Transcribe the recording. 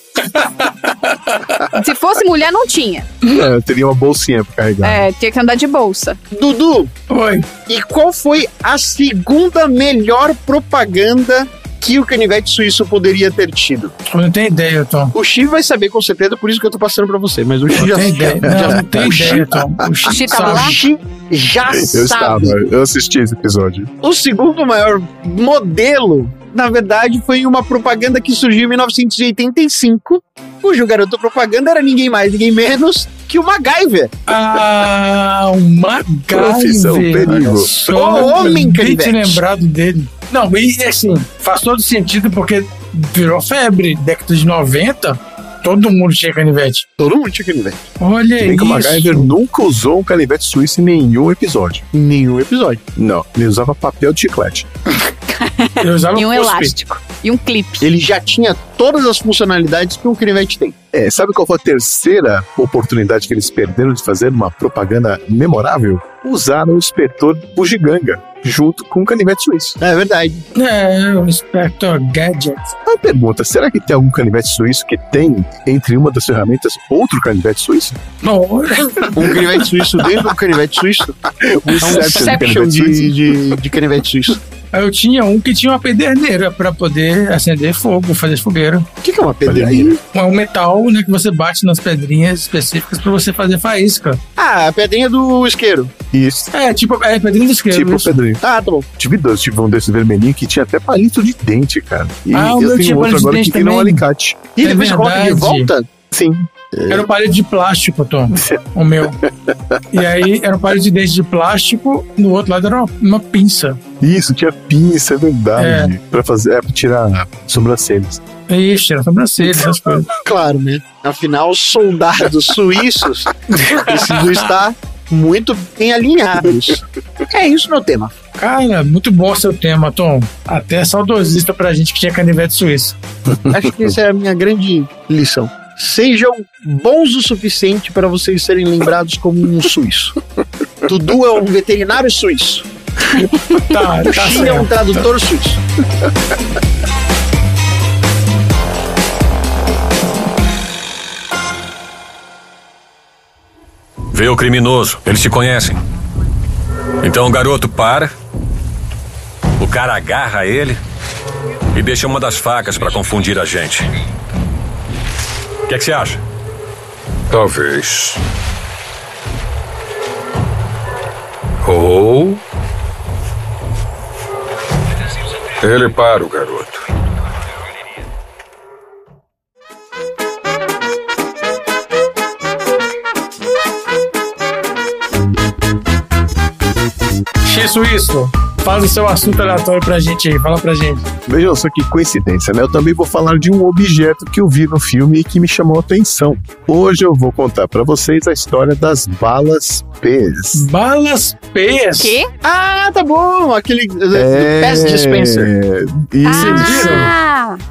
Se fosse mulher, não tinha. é, teria uma bolsinha pra carregar. É, tinha que andar de bolsa. Dudu, Oi. e qual foi a segunda melhor propaganda que o canivete suíço poderia ter tido? Eu não tenho ideia, Tom. O Chi vai saber com certeza, por isso que eu tô passando pra você. Mas o Chi Não já ideia. já- Não, não tem o Chi- ideia, Tom. O Chi Chi tava lá? sabe. Chi já Eu sabe. estava, eu assisti esse episódio. O segundo maior modelo, na verdade, foi uma propaganda que surgiu em 1985, cujo garoto propaganda era ninguém mais, ninguém menos que o MacGyver. Ah, o MacGyver. Profissão perigo. Só, O homem canivete. tinha lembrado dele. Não, e assim, faz todo sentido porque virou febre. Década de 90, todo mundo tinha canivete. Todo mundo tinha canivete. Olha Bem que o. MacGyver nunca usou um canivete suíço em nenhum episódio. Em nenhum episódio. Não, ele usava papel de chiclete. Eu usava E um cuspe. elástico. E um clipe. Ele já tinha todas as funcionalidades que um canivete tem. É, sabe qual foi a terceira oportunidade que eles perderam de fazer uma propaganda memorável? Usaram o inspetor bugiganga junto com o canivete suíço. É verdade. É, o Inspector Gadget. A pergunta, será que tem algum canivete suíço que tem, entre uma das ferramentas, outro canivete suíço? Olha, Um canivete suíço dentro do canivete suíço. O Inception canivete suíço? de, de, de canivete suíço. Eu tinha um que tinha uma pederneira pra poder acender fogo, fazer fogueira. O que, que é uma aí. É um metal, né, que você bate nas pedrinhas específicas pra você fazer faísca. Ah, a pedrinha do isqueiro. Isso, É, tipo, é pedrinha de esquerda. tipo isso. Pedrinho. Ah, tá bom. Tive dois, tive um desses vermelhinhos que tinha até palito de dente, cara. E Ah, o eu meu tenho tinha outro palito de agora dente que tem um alicate. E É depois você coloca de volta? Sim. Era um palito de plástico, Tom. O meu. E aí era um palito de dente de plástico, no outro lado era uma, uma pinça. Isso, tinha pinça, é verdade. Pra fazer, é, pra tirar sobrancelhas. Ixi, era sobrancelha, essas coisas. Claro, né? Afinal, os soldados suíços precisam estar muito bem alinhados. É isso meu tema. Cara, muito bom seu tema, Tom. Até saudosista pra gente que tinha canivete suíço. Acho que essa é a minha grande lição. Sejam bons o suficiente para vocês serem lembrados como um suíço. Dudu é um veterinário suíço. Tá, O tá é um tradutor suíço. Vê o criminoso. Eles te conhecem. Então o garoto para O cara agarra ele e deixa uma das facas pra confundir a gente. O que, é que você acha? Talvez. Ou. Ele para o garoto. Isso, isso. Faz o seu assunto aleatório pra gente aí. Fala pra gente. Vejam só que coincidência, né? Eu também vou falar de um objeto que eu vi no filme e que me chamou a atenção. Hoje eu vou contar pra vocês a história das balas P's. Balas P's? Quê? Ah, tá bom. Aquele É... Pass Dispenser. Isso. Ah,